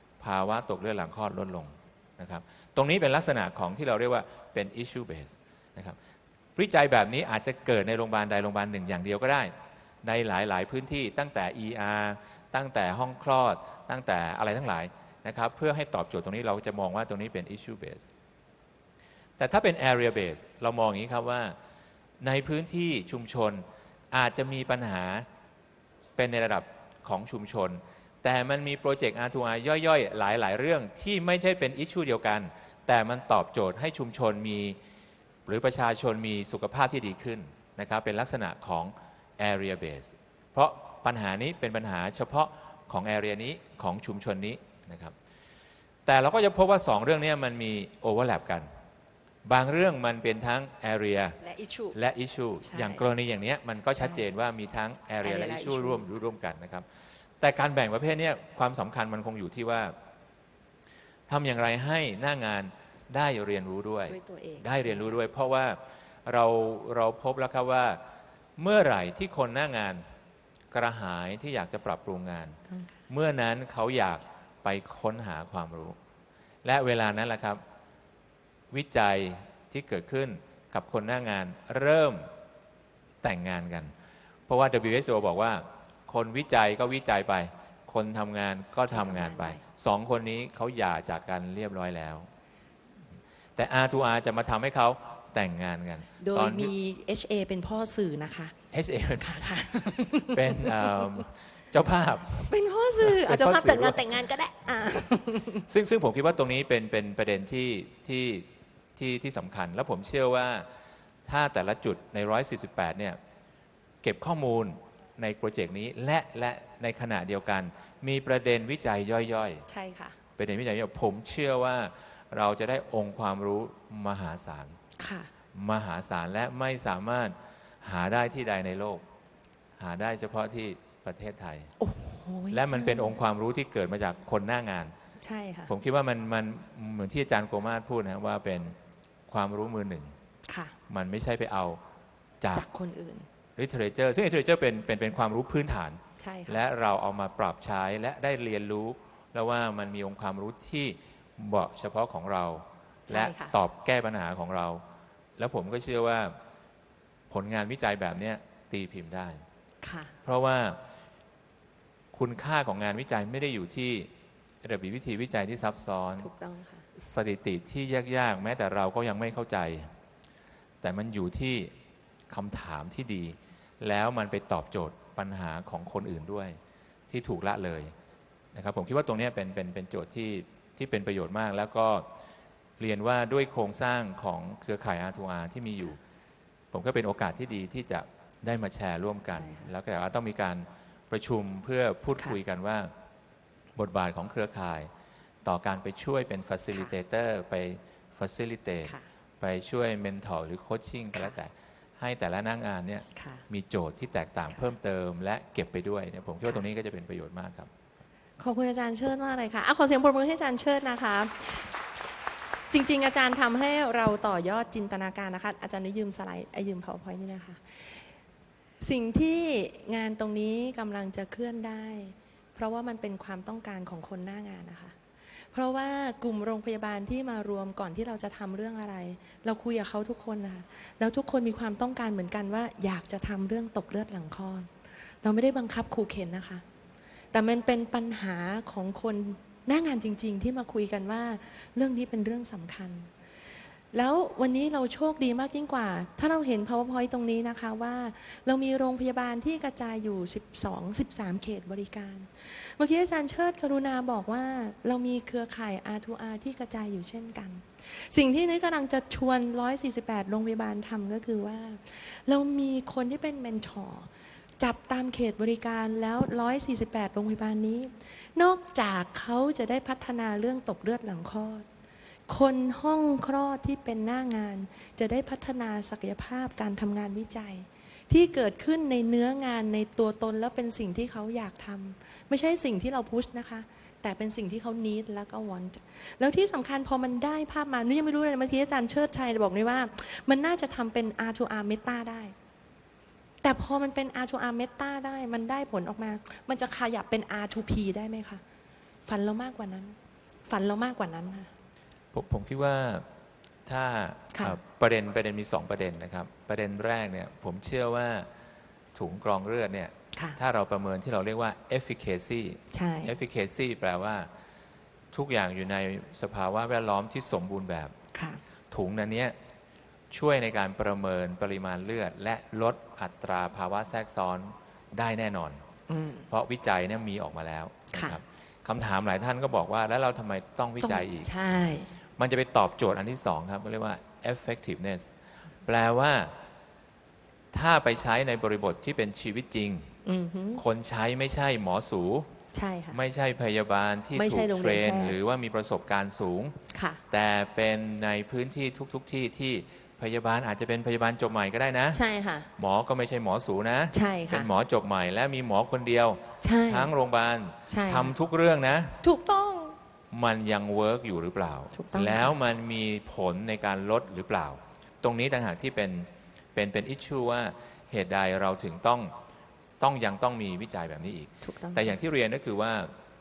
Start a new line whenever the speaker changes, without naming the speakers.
ภาวะตกเลือดหลังคลอดลดลงนะครับตรงนี้เป็นลักษณะของที่เราเรียกว่าเป็น issue base นะครับวิจัยแบบนี้อาจจะเกิดในโรงพยาบาลใดโรงพยาบาลหนึ่งอย่างเดียวก็ได้ ในหลายๆพื้นที่ตั้งแต่ ER ตั้งแต่ห้องคลอด ตั้งแต่อะไรทั้งหลายนะครับเพื่อให้ตอบโจทย์ตรงนี้เราจะมองว่าตรงนี้เป็น issue base แต่ถ้าเป็น area base เรามองอย่างนี้ครับว่า ในพื้นที่ชุมชนอาจจะมีปัญหาเป็นในระดับของชุมชน แต่มันมีโปรเจกต์ R2R ย่อยๆ หลายๆ เรื่องที่ไม่ใช่เป็นอิชชูเดียวกัน แต่มันตอบโจทย์ให้ชุมชนมี หรือประชาชนมีสุขภาพที่ดีขึ้นนะครับเป็นลักษณะของ area base เพราะปัญหานี้เป็นปัญหาเฉพาะของ area นี้ของชุมชนนี้นะครับแต่เราก็จะพบว่า 2 เรื่องนี้มันมี overlap กัน บางเรื่องมันเป็นทั้ง area
และอิชู
และ issue
ใช่
อย่างกรณีอย่างเนี้ยมันก็ชัดเจนว่ามีทั้ง area
area
และ
และ
issue
issue
ร่วมร่วมกันนะครับ แต่การแบ่งประเภทเนี้ยความสำคัญมันคงอยู่ที่ว่าทำอย่างไรให้หน้างานได้เรียนรู้ด้วย
ด้วยตัวเอง
ได้เรียนรู้ด้วย เพราะว่าเราเราพบแล้วครับว่า เมื่อไหร่ที่คนหน้างานกระหายที่อยากจะปรับปรุงงาน
อืม
เมื่อนั้นเขาอยากไปค้นหาความรู้ และเวลานั้นแหละครับ วิจัยที่เกิดขึ้นกับคนหน้างานเริ่มแต่งงานกัน เพราะว่า WHO บอกว่า คนวิจัยก็วิจัยไป คนทำงานก็ทำงานไปสองคนนี้เขาหย่าจากกันเรียบร้อยแล้ว แต่ R2R จะมาทำให้เขาแต่งงานกัน
โด
ต
ย
อนที่
มี HA เป็นพ่อสื่อนะคะ
HA เป็น
ค่ะค่ะ
เป็นเอิ่มเจ้าภาพ
เป็นพ่อสื่อ
เป็น
อาจจะ
พ่อ
ภาพ
สื่อ
จัดงานแต่งงานก็ได้อ่า
ซึ่งซึ่งผมคิดว่าตรงนี้เป็นเป็นประเด็นที่ที่ ที่ที่สำคัญ แล้วผมเชื่อว่าถ้าแต่ละจุดใน 148 เนี่ย เก็บข้อมูลในโปรเจกต์นี้และและในขณะเดียวกัน มีประเด็นวิจัยย่อย
ใช่ค่ะ
ๆ ประเด็นวิจัยย่อยๆผมเชื่อว่าเราจะได้องค์ความรู้มหาศาล
ค่ะ
มหาศาลและไม่สามารถหาได้ที่ใดในโลก หาได้เฉพาะที่ประเทศไทย
โอ้โห
และมันเป็นองค์ความรู้ที่เกิดมาจากคนหน้างาน
ใช่ค่ะ
ผมคิดว่ามันมันเหมือนที่อาจารย์โกมาศพูดนะครับว่าเป็น ความรู้มือหนึ่ง
ค่ะ
มันไม่ใช่ไปเอาจาก
จากคนอื่น
literature ซึ่ง literature เป็นเป็นเป็นความรู้พื้นฐาน
ใช่ค่ะ
และเราเอามาปรับใช้และได้เรียนรู้ แล้วว่ามันมีองค์ความรู้ที่เหมาะเฉพาะของเราและ
ใช่ค่ะ
ตอบแก้ปัญหาของเรา แล้วผมก็เชื่อว่าผลงานวิจัยแบบเนี้ยตีพิมพ์ได้
ค่ะ
เพราะว่าคุณค่าของงานวิจัยไม่ได้อยู่ที่ระเบียบวิธีวิจัยที่ซับซ้อน
ถูกต้องค่ะ
สถิติที่ยากๆ แม้แต่เราก็ยังไม่เข้าใจ แต่มันอยู่ที่คำถามที่ดี แล้วมันไปตอบโจทย์ปัญหาของคนอื่นด้วย ที่ถูกละเลยนะครับผมคิดว่าตรงเนี้ยเป็นเป็นเป็นโจทย์ที่ที่เป็นประโยชน์มาก แล้วก็เรียนว่าด้วยโครงสร้างของเครือข่าย R2R ที่มีอยู่ ผมก็เป็นโอกาสที่ดีที่จะได้มาแชร์ร่วมกัน
ใช่ค่ะ
แล้วก็แต่ว่าต้องมีการประชุมเพื่อพูด
ค่ะ
คุยกันว่า บทบาทของเครือข่าย ต่อการไปช่วยเป็น facilitator ไป facilitate
ค่ะ
ไปช่วย mentor หรือ coaching ก็แล้วแต่ ให้แต่ละหนั่งงานเนี่ย
ค่ะ
มีโจทย์ที่แตกต่าง
ค่ะ
เพิ่มเติม และเก็บไปด้วยเนี่ยผมคิดว่า
ค่ะ
ตรงนี้ก็จะเป็นประโยชน์มากครับ
ขอบคุณอาจารย์เชิดมากเลยค่ะอะขอเสียงปรบมือให้อาจารย์เชิดนะคะจริง ๆ อาจารย์ทำให้เราต่อยอดจินตนาการนะคะ อาจารย์นุยืมสไลด์เอ้ยยืม powerpoint นี่นะคะ สิ่งที่งานตรงนี้กำลังจะเคลื่อนได้ เพราะว่ามันเป็นความต้องการของคนหน้างานนะคะ เพราะว่ากลุ่มโรงพยาบาลที่มารวมก่อนที่เราจะทำเรื่องอะไร เราคุยกับเขาทุกคนนะคะแล้วทุกคนมีความต้องการเหมือนกันว่า อยากจะทำเรื่องตกเลือดหลังคลอดเราไม่ได้บังคับขู่เข็นนะคะ แต่มันเป็นปัญหาของคนหน้างานจริง ๆ ที่มาคุยกันว่าเรื่องนี้เป็นเรื่องสำคัญ แล้ววันนี้เราโชคดีมากยิ่งกว่า ถ้าเราเห็น powerpoint ตรงนี้นะคะว่า เรามีโรงพยาบาลที่กระจายอยู่ 12 13 เขตบริการ เมื่อกี้อาจารย์เชิดกรุณาบอกว่า เรามีเครือข่าย R2R ที่กระจายอยู่เช่นกัน สิ่งที่นุ้ยกำลังจะชวน 148 โรงพยาบาลทำก็คือว่า เรามีคนที่เป็นเมนทอร์จับตามเขตบริการแล้ว 148 โรงพยาบาลนี้ นอกจากเขาจะได้พัฒนาเรื่องตกเลือดหลังคลอด คนห้องคลอดที่เป็นหน้างาน จะได้พัฒนาศักยภาพการทำงานวิจัย ที่เกิดขึ้นในเนื้องานในตัวตนแล้วเป็นสิ่งที่เขาอยากทำไม่ใช่สิ่งที่เราพุชนะคะ แต่เป็นสิ่งที่เขา need แล้วก็ want แล้วที่สำคัญพอมันได้ภาพมานุ้ยยังไม่รู้เลยเมื่อกี้อาจารย์เชิดชัยบอกนี่ว่า มันน่าจะทำเป็น R to R meta ได้แต่พอมันเป็น R to R เมตาได้ มันได้ผลออกมา มันจะขยับเป็น R to P ได้ไหมคะ ฝันเรามากกว่านั้น ฝันเรามากกว่านั้นค่ะ
ผมผมคิดว่าถ้า
ค่ะ
เอ่อประเด็นประเด็นมี 2 ประเด็นนะครับ ประเด็นแรกเนี่ยผมเชื่อว่าถุงกรองเลือดเนี่ย
ค่ะ
ถ้าเราประเมินที่เราเรียกว่า efficacy
ใช่
efficacy แปลว่าทุกอย่างอยู่ในสภาวะแวดล้อมที่สมบูรณ์แบบ
ค่ะ
ถุงนั้นเนี้ยช่วยในการประเมินปริมาณเลือด และลดอัตราภาวะแทรกซ้อนได้แน่นอน
อืม
เพราะวิจัยเนี่ยมีออกมาแล้ว
ค่ะ
นะครับคำถามหลายท่านก็บอกว่าแล้วเราทำไมต้องวิจัยอีก
ใช่
มันจะไปตอบโจทย์อันที่สองครับเรียกว่า effectiveness แปลว่าถ้าไปใช้ในบริบทที่เป็นชีวิตจริง
อือฮึ
คนใช้ไม่ใช่หมอสู
ใช่ค่ะ
ไม่ใช่พยาบาลที่
ไม่
ถู
ใช่
ก
โรง
เท
เรี
ร
ยน
น
แพทย์
หรือว่ามีประสบการณ์สูง
ค่ะ
แต่เป็นในพื้นที่ทุกๆทที่ที่พยาบาลอาจจะเป็นพยาบาลจบใหม่ก็ได้นะ
ใช่ค่ะ
หมอก็ไม่ใช่หมอสูนะ
ใช่
เป็
ค่ะ
นหมอจบใหม่ และมีหมอคนเดียว
ใช่
ทั้งโรงพยาบาล
ใช่
ทำทุกเรื่องนะ
ถูกต้อง
มันยังเวิร์กอยู่หรือเปล่า
ถูกต้อง
แล้วมันมีผลในการลดหรือเปล่า ตรงนี้ต่างหากที่เป็นเป็นเป็นอิชชูว่าเหตุใดเราถึงต้องต้องยังต้องมีวิจัยแบบนี้อีก
ถูกต้อง
แต่อย่างที่เรียนก็คือว่า